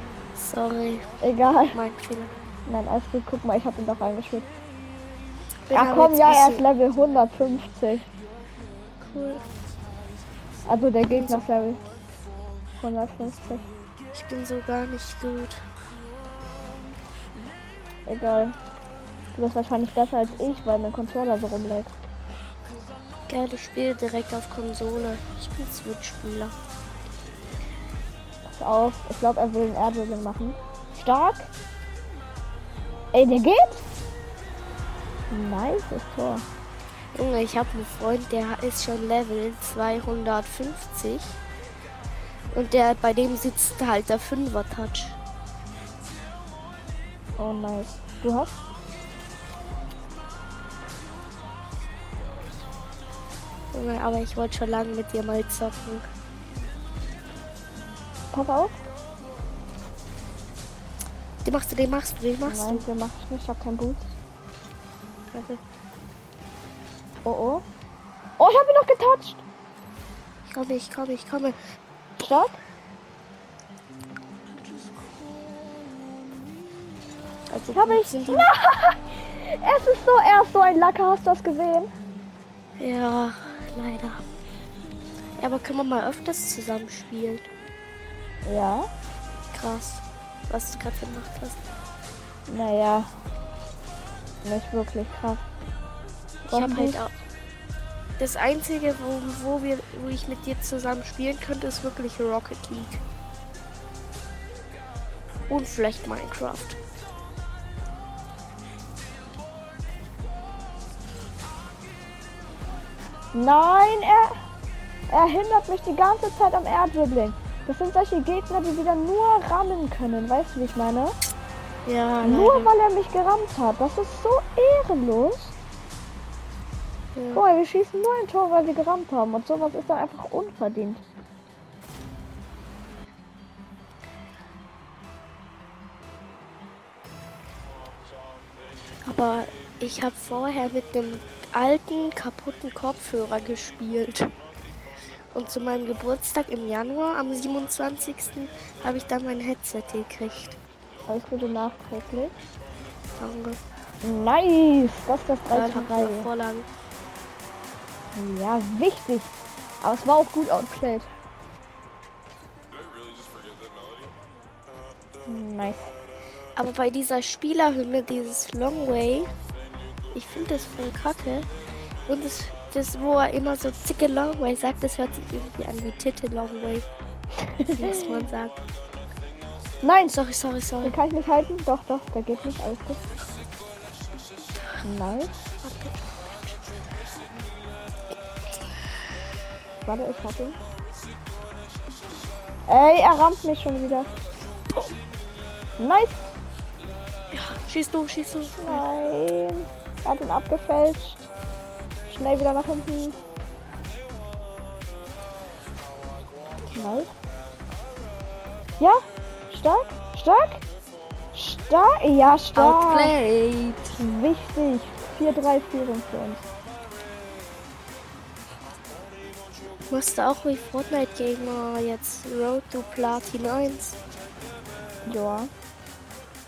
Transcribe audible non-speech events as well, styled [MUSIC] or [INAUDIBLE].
Sorry, Egal. mein Fehler. Nein, alles gut. Guck mal, ich hab ihn doch reingeschickt. Bin Ach aber komm, jetzt ja, ein er ist bisschen Level 150. Cool. Also der Gegner ist Level 150. Ich bin so gar nicht gut. Egal. Du bist wahrscheinlich besser als ich, weil mein Controller so rumläuft. Geil, ich spiele direkt auf Konsole. Ich bin Switch-Spieler. Pass auf. Ich glaube, er will einen Airdribbling machen. Stark. Ey, der geht. Nice, das Tor. Junge, ich habe einen Freund, der ist schon Level 250. Und der bei dem sitzt halt der Fünfer-Touch. Oh, nice. Du hast? Junge, aber ich wollte schon lange mit dir mal zocken. Pass auf. Den machst du, den machst du, den machst Nein, den mach ich nicht. Ich hab keinen Boost. du. Oh, oh. Oh, ich hab ihn noch getouched. Ich komme, ich komme, ich komme. Stark. Also Hab gut ich. sind Es ist so, er ist so ein Lacker. Hast du das gesehen? die. Ja, leider. Ja, aber können wir mal öfters zusammen spielen? Ja. Krass, was du gerade gemacht hast. Naja, nicht wirklich krass. Ich Warum habe nicht? halt auch. Das einzige, wo, wo, wir, wo ich mit dir zusammen spielen könnte, ist wirklich Rocket League. Und vielleicht Minecraft. Nein, er, Er hindert mich die ganze Zeit am Airdribbling. Das sind solche Gegner, die wieder nur rammen können. Weißt du, wie ich meine? Ja, Nur leider. weil er mich gerammt hat. Das ist so ehrenlos. Guck Ja. mal, wir schießen nur ein Tor, weil wir gerammt haben. Und sowas ist dann einfach unverdient. Aber ich habe vorher mit einem alten, kaputten Kopfhörer gespielt. Und zu meinem Geburtstag im Januar, am 27. habe ich dann mein Headset gekriegt. Alles Gute nachträglich. Danke. Nice. Das ist das 3 Dann zu hab ich 3. noch Vorlagen. Ja, wichtig. Aber es war auch gut aufgestellt. Nice. Aber bei dieser Spielerhymne, dieses Long Way, ich finde das voll kacke. Und das, das, wo er immer so zicke Long Way sagt, das hört sich irgendwie an wie Titte Long [LAUGHS] Way. Muss man sagen. Nein, Sorry, sorry, den sorry. kann ich nicht halten. Doch, doch, da geht nicht. Alles gut. Nice. Warte, ich hab ihn. Ey, er rammt mich schon wieder. Nice. Ja, schieß du, schieß du. Nein. Er hat ihn abgefälscht. Schnell wieder nach hinten. Nein. Ja, stark, stark, stark, ja, Ah. stark. Outplayed. Wichtig. 4-3 Führung für uns. Musste auch wie Fortnite Gamer jetzt Road to Platin 1. Joa.